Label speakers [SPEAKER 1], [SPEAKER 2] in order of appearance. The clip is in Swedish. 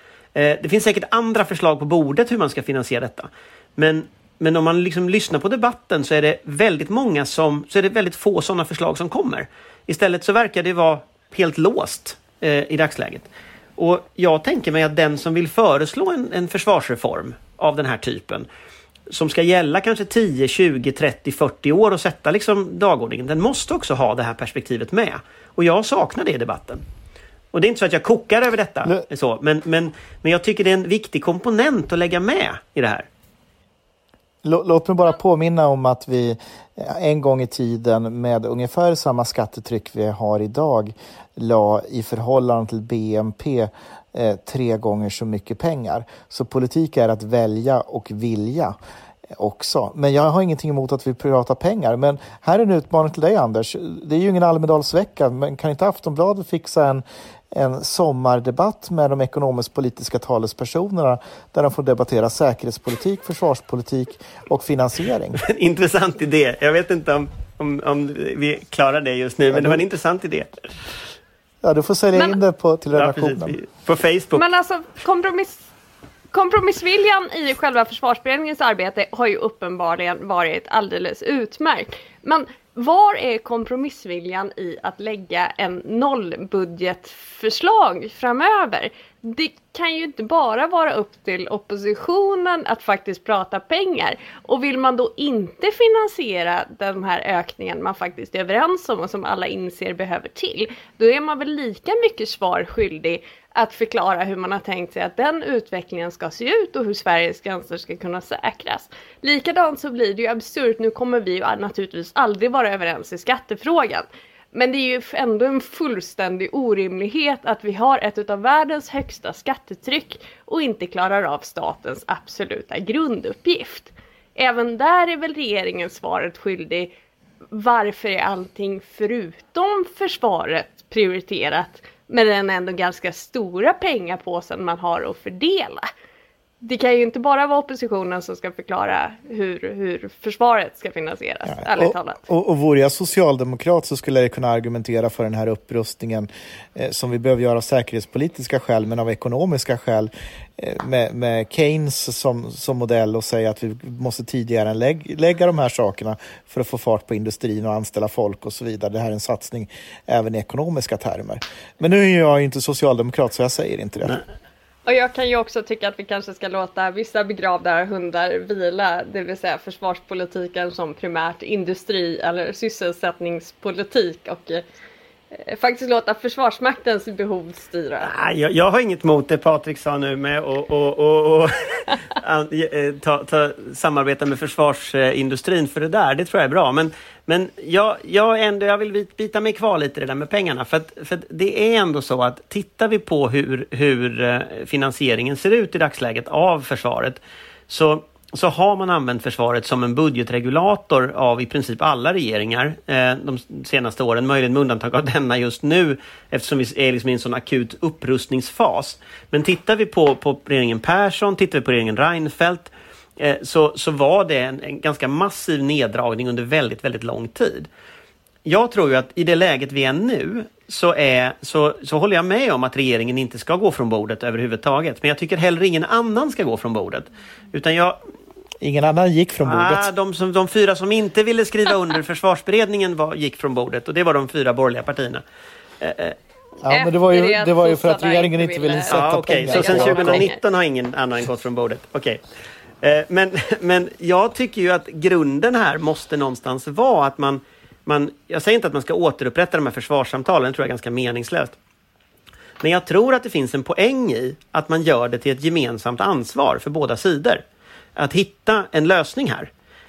[SPEAKER 1] Eh, det finns säkert andra förslag på bordet hur man ska finansiera detta. Men, men om man liksom lyssnar på debatten så är det väldigt många som, så är det väldigt få sådana förslag som kommer. Istället så verkar det vara helt låst eh, i dagsläget. Och jag tänker mig att den som vill föreslå en, en försvarsreform av den här typen som ska gälla kanske 10, 20, 30, 40 år och sätta liksom dagordningen. Den måste också ha det här perspektivet med. Och jag saknar det i debatten. Och det är inte så att jag kokar över detta, Nej. så, men, men, men jag tycker det är en viktig komponent att lägga med i det här.
[SPEAKER 2] Låt mig bara påminna om att vi eh, en gång i tiden med ungefär samma skattetryck vi har idag la i förhållande till BNP eh, tre gånger så mycket pengar. Så politik är att välja och vilja eh, också. Men jag har ingenting emot att vi pratar pengar. Men här är en utmaning till dig Anders. Det är ju ingen Almedalsvecka, men kan inte Aftonbladet fixa en, en sommardebatt med de ekonomisk-politiska talespersonerna där de får debattera säkerhetspolitik, försvarspolitik och finansiering.
[SPEAKER 1] intressant idé. Jag vet inte om, om, om vi klarar det just nu, men det var en intressant idé.
[SPEAKER 2] Ja, du får sälja men, in det på, till redaktionen. Ja,
[SPEAKER 1] på Facebook.
[SPEAKER 3] Men alltså kompromiss, kompromissviljan i själva försvarsberedningens arbete har ju uppenbarligen varit alldeles utmärkt. Men var är kompromissviljan i att lägga en nollbudgetförslag framöver? det kan ju inte bara vara upp till oppositionen att faktiskt prata pengar. Och vill man då inte finansiera den här ökningen man faktiskt är överens om och som alla inser behöver till, då är man väl lika mycket svar skyldig att förklara hur man har tänkt sig att den utvecklingen ska se ut och hur Sveriges gränser ska kunna säkras. Likadant så blir det ju absurt, nu kommer vi ju naturligtvis aldrig vara överens i skattefrågan. Men det är ju ändå en fullständig orimlighet att vi har ett av världens högsta skattetryck och inte klarar av statens absoluta grunduppgift. Även där är väl regeringen svaret skyldig. Varför är allting förutom försvaret prioriterat med den ändå ganska stora pengapåsen man har att fördela? Det kan ju inte bara vara oppositionen som ska förklara hur, hur försvaret ska finansieras, ja, ärligt
[SPEAKER 2] och,
[SPEAKER 3] talat.
[SPEAKER 2] Och, och vore jag socialdemokrat så skulle jag kunna argumentera för den här upprustningen eh, som vi behöver göra av säkerhetspolitiska skäl, men av ekonomiska skäl eh, med, med Keynes som, som modell och säga att vi måste tidigare lägg, lägga de här sakerna för att få fart på industrin och anställa folk och så vidare. Det här är en satsning även i ekonomiska termer. Men nu är jag inte socialdemokrat så jag säger inte det. Nej.
[SPEAKER 3] Och jag kan ju också tycka att vi kanske ska låta vissa begravda hundar vila, det vill säga försvarspolitiken som primärt industri eller sysselsättningspolitik och eh, faktiskt låta Försvarsmaktens behov styra.
[SPEAKER 1] Jag, jag har inget emot det Patrik sa nu med att och, och, och, eh, ta, ta, samarbeta med försvarsindustrin för det där, det tror jag är bra. Men, men jag, jag, ändå, jag vill bita mig kvar lite i det där med pengarna. För, att, för det är ändå så att tittar vi på hur, hur eh, finansieringen ser ut i dagsläget av försvaret så så har man använt försvaret som en budgetregulator av i princip alla regeringar eh, de senaste åren, möjligen med undantag av denna just nu eftersom vi är liksom i en sån akut upprustningsfas. Men tittar vi på, på regeringen Persson, tittar vi på regeringen Reinfeldt eh, så, så var det en, en ganska massiv neddragning under väldigt, väldigt lång tid. Jag tror ju att i det läget vi är nu så, är, så, så håller jag med om att regeringen inte ska gå från bordet överhuvudtaget. Men jag tycker heller ingen annan ska gå från bordet. Utan jag,
[SPEAKER 2] Ingen annan gick från bordet?
[SPEAKER 1] Ah, de, som, de fyra som inte ville skriva under försvarsberedningen var, gick från bordet och det var de fyra borgerliga partierna.
[SPEAKER 2] Eh, eh. Ja, men det var ju, det var ju för att regeringen inte ville sätta ja,
[SPEAKER 1] okay. pengar. Så sen 2019 har ingen annan gått från bordet? Okej. Okay. Eh, men, men jag tycker ju att grunden här måste någonstans vara att man, man... Jag säger inte att man ska återupprätta de här försvarssamtalen, det tror jag är ganska meningslöst. Men jag tror att det finns en poäng i att man gör det till ett gemensamt ansvar för båda sidor att hitta en lösning här.